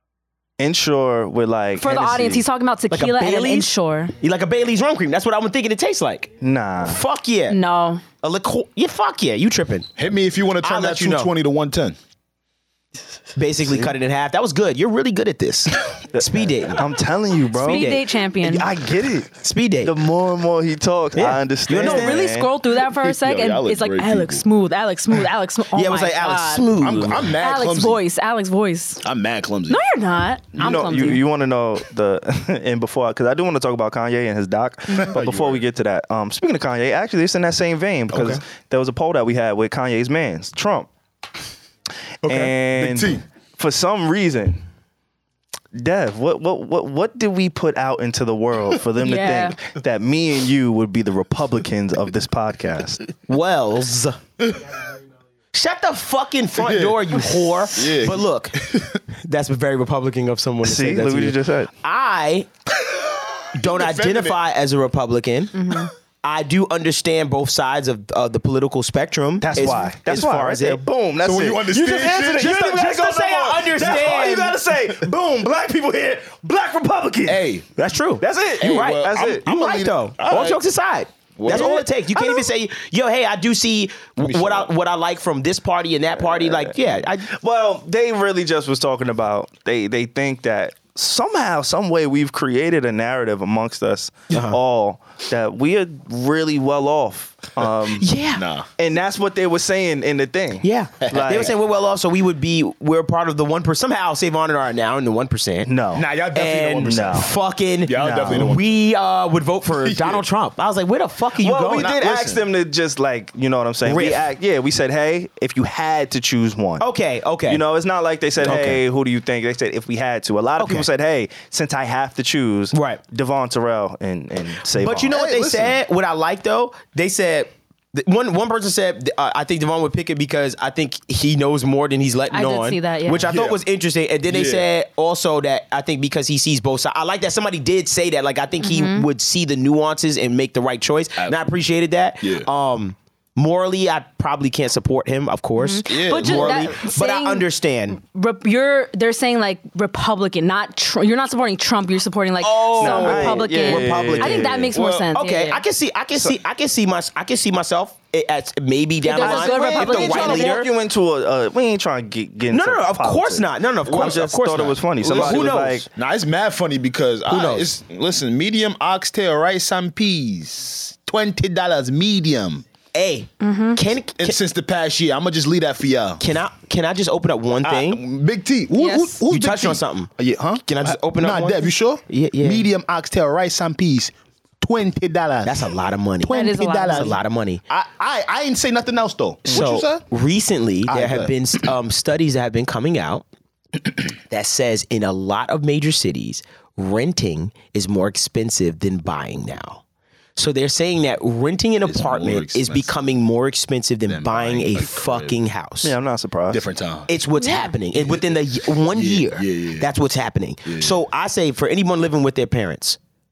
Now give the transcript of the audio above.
Inshore with like For the Hennessy. audience, he's talking about Like a tequila and an Bailey's? inshore. You like a Bailey's rum cream? That's what i been thinking it tastes like. Nah, Fuck yeah. No. A liqueur. Yeah, fuck yeah. You tripping? Hit me if you want to I'll turn let that you know. 220 to 110. Basically, cut it in half. That was good. You're really good at this. Speed dating. I'm telling you, bro. Speed date. date champion. I get it. Speed date. The more and more he talks, Yeah. I understand. No, really man. scroll through that for a sec, Yo, y'all and look it's like great Alex people. smooth, Alex smooth, Alex smooth. Oh yeah, it was my like Alex God. Smooth. I'm, I'm mad Alex clumsy. voice, Alex voice. I'm mad clumsy. No, you're not. You I'm know, clumsy. you, you want to know the and before because I do want to talk about Kanye and his doc, but before we get to that, um, speaking of Kanye, actually it's in that same vein because Okay. there was a poll that we had with Kanye's man's Trump, Okay. and Big T. for some reason, Dev, what what what what did we put out into the world for them Yeah. to think that me and you would be the Republicans of this podcast? Wells. Shut the fucking front door, you whore. Yeah. But look, that's very Republican of someone to say See, that look to what you. you just said. I don't Defending identify as a Republican. I do understand both sides of, of the political spectrum. That's as- why. That's as why. far Right as there. it- Boom. That's So when it. you understand you just answered it. shit- You Just- don't even just have to say I no more. That's all you understand. gotta say. Boom. Black people here. Black Republicans. Hey, That's true. That's it. You Hey, right. well, That's I'm- it. I'm You right believe- though. All All right. jokes aside, that's all it takes. You can't even say, "Yo, hey, I do see shut what I up. what I like from this party and that party." Like, yeah, I, Well, they really just was talking about they they think that somehow, some way, we've created a narrative amongst us all that we are really well off. Um, yeah, Nah. and that's what they were saying in the thing. yeah. Like- they were saying we're well off, so we would be we're part of the one percent. Somehow, Save On are now in the one percent. no, Nah, y'all And definitely the 1%. No. fucking, Y'all definitely the 1%. we uh, would vote for Donald Trump. I was like, where the fuck are you well, going? we did Now, ask them to just like you know what I'm saying. We Riff. act, yeah, we said, hey, if you had to choose one, Okay, okay. You know, it's not like they said, Okay. "Hey, who do you think?" They said, "If we had to." A lot of Okay. people said, "Hey, since I have to choose, Right. Devon Terrell and and Savon." But you know what Hey, they listen. said? What I like though, they said th- one one person said uh, I think Devon would pick it because I think he knows more than he's letting I did on. see that, yeah. Which I thought Yeah. was interesting. And then they Yeah. said also that I think because he sees both sides. I like that somebody did say that. Like I think Mm-hmm. he would see the nuances and make the right choice. And I appreciated that. Yeah. Um morally I probably can't support him, of course. Yeah. But ju- morally. Mm-hmm. that but I saying- understand. Rep- you're they're saying like Republican, not tr- you're not supporting Trump. You're supporting like Oh, some right. Republican. Yeah, yeah, yeah, Republican. I think that makes Well, more sense. Okay, Yeah, yeah. I can see, I can see, I can see my, I can see myself at maybe down the there's a line good if we the Republican ain't right trying to leader. walk you into a. Uh, we ain't trying to get, get No, into no, no, of politics. course not. No, no, of I course, just of course thought not. it was funny. Somebody Who was knows? like, Nah, it's mad funny because who knows? It's, listen, medium oxtail rice, some peas, twenty dollars medium. Hey, Mm-hmm. can, And can since the past year, I'm gonna just leave that for y'all. can I can I just open up one thing? Big T, who, Yes. who, who's You Big touched T? on something. Uh, Yeah, huh? Can I just open up Nah, one? Dev, you sure? Yeah, yeah. Medium oxtail rice, some peas, twenty dollars. That's a lot of money. That is a lot of That's a money. lot of money. I, I I ain't say nothing else though. so what you say? recently, there Alright, have go been um, studies that have been coming out that says in a lot of major cities, renting is more expensive than buying now. So they're saying that renting an more apartment is expensive becoming more expensive than, than buying, buying a a crib. fucking house. "Yeah, I'm not surprised." Different time. It's what's happening. And within the y- one year, yeah, yeah. that's what's happening. So I say for anyone living with their parents,